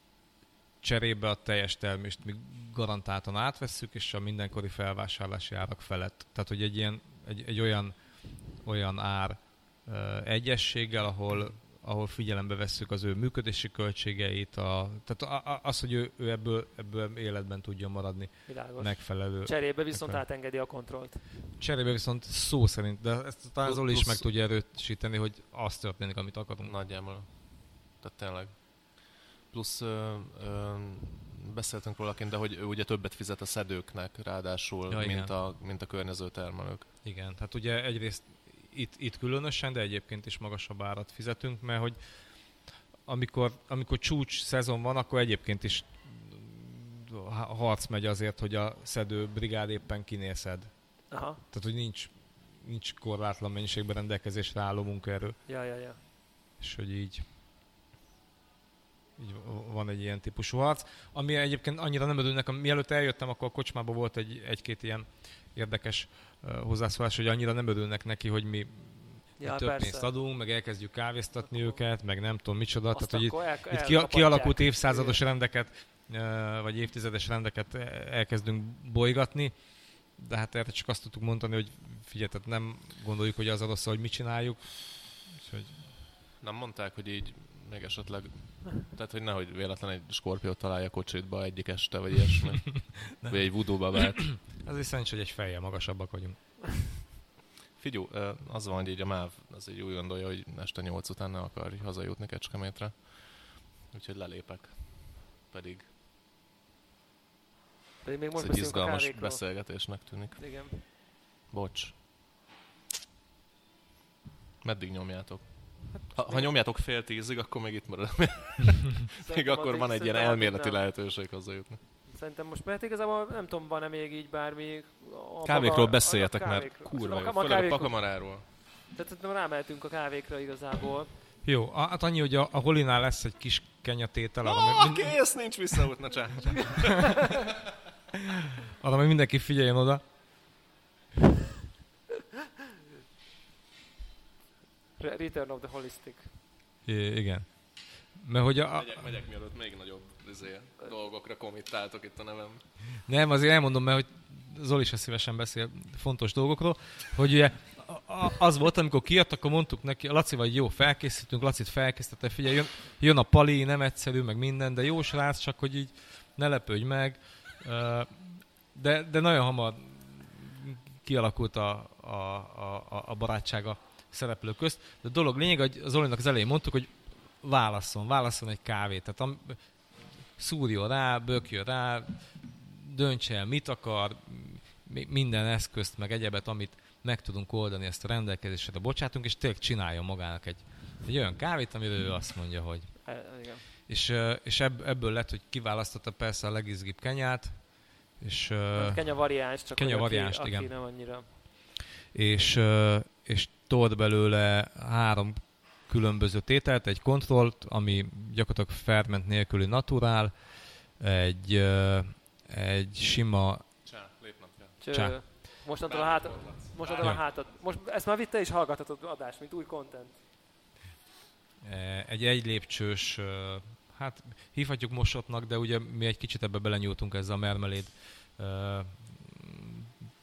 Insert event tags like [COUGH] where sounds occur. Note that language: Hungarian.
cserébe a teljes termést mi garantáltan átvesszük, és a mindenkori felvásárlási árak felett. Tehát, hogy egy ilyen, egy, egy olyan, olyan ár egyességgel, ahol ahol figyelembe vesszük az ő működési költségeit, a, tehát a, a, az, hogy ő, ő ebből, ebből életben tudjon maradni Világos. megfelelő. Cserébe viszont megfelelő. átengedi a kontrollt. Cserébe viszont szó szerint, de ezt talán Zoli is meg tudja erősíteni, hogy az történik, amit akarunk. Nagyjából. Tehát tényleg. Plusz ö, ö, beszéltünk róla, de hogy ő ugye többet fizet a szedőknek ráadásul, ja, mint, a, mint a környező termelők. Igen, tehát ugye egyrészt itt, itt különösen, de egyébként is magasabb árat fizetünk, mert hogy amikor, amikor csúcs szezon van, akkor egyébként is harc megy azért, hogy a szedő brigád éppen kinézed. Aha. Tehát, hogy nincs, nincs korlátlan mennyiségben rendelkezésre álló munkaerő. Ja, ja, ja. És hogy így, így van egy ilyen típusú harc, ami egyébként annyira nem örülnek, mielőtt eljöttem, akkor a kocsmában volt egy, egy-két ilyen érdekes hozzászólás, hogy annyira nem örülnek neki, hogy mi ja, több persze. pénzt adunk, meg elkezdjük kávéztatni akkor... őket, meg nem tudom micsoda. Tehát, hogy itt, el, itt kialakult évszázados rendeket, vagy évtizedes rendeket elkezdünk bolygatni, de hát erre csak azt tudtuk mondani, hogy figyelj, tehát nem gondoljuk, hogy az a rossz, hogy mit csináljuk. Úgyhogy... Nem mondták, hogy így még esetleg, tehát hogy nehogy véletlen egy skorpiót találja kocsitba egyik este, vagy ilyesmi. [LAUGHS] vagy egy voodoo babát. Az is szerencs, hogy egy fejjel magasabbak vagyunk. Figyú, az van, hogy így a MÁV az egy úgy gondolja, hogy este nyolc után ne akar hazajutni Kecskemétre. Úgyhogy lelépek. Pedig pedig még most Ez egy izgalmas beszélgetésnek tűnik. Igen. Bocs. Meddig nyomjátok? Hát, ha, ha nyomjátok fél tízig, akkor még itt marad. [LAUGHS] még akkor van egy ilyen elméleti lehetőség hozzájutni. Szerintem most, mert igazából nem tudom, van-e még így bármi... A kávékról maga, beszéljetek, a mert kurva jó, főleg a pakamaráról. Tehát nem rámehetünk a kávékra igazából. Jó, hát annyi, hogy a, a Holinál lesz egy kis kenyatétel. No, mind... kész, nincs visszaút, na csá. [LAUGHS] arra meg mindenki figyeljen oda. Return of the Holistic. I- igen. Mert hogy a... Megyek, megyek mielőtt még nagyobb izé, dolgokra komittáltok itt a nevem. Nem, azért elmondom, mert hogy Zoli is szívesen beszél fontos dolgokról, hogy ugye az volt, amikor kijött, akkor mondtuk neki, Laci vagy jó, felkészítünk, Lacit felkészítette, figyelj, jön, jön a pali, nem egyszerű, meg minden, de jó srác, csak hogy így ne lepődj meg. De, de nagyon hamar kialakult a, a, a, a barátsága szereplők közt. De a dolog lényeg, hogy az Zolinak az elején mondtuk, hogy válasszon, válasszon egy kávét. Tehát am, szúrjon rá, bökjön rá, döntse el, mit akar, minden eszközt, meg egyebet, amit meg tudunk oldani, ezt a rendelkezésre bocsátunk, és tényleg csináljon magának egy, egy olyan kávét, amiről ő azt mondja, hogy... E, igen. És, és ebből lett, hogy kiválasztotta persze a legizgibb kenyát, és... Kenya variáns, csak kenya variáns, aki, igen. aki nem annyira... És, és tolt belőle három különböző tételt, egy kontrollt, ami gyakorlatilag ferment nélküli naturál, egy, egy sima... Csá, Csá. Csá. Mostantól a hátat, mostantól a hátat. Most ezt már vitte és hallgathatod adás, mint új content. E, egy egy lépcsős, hát hívhatjuk mosottnak, de ugye mi egy kicsit ebbe belenyúltunk ezzel a mermeléd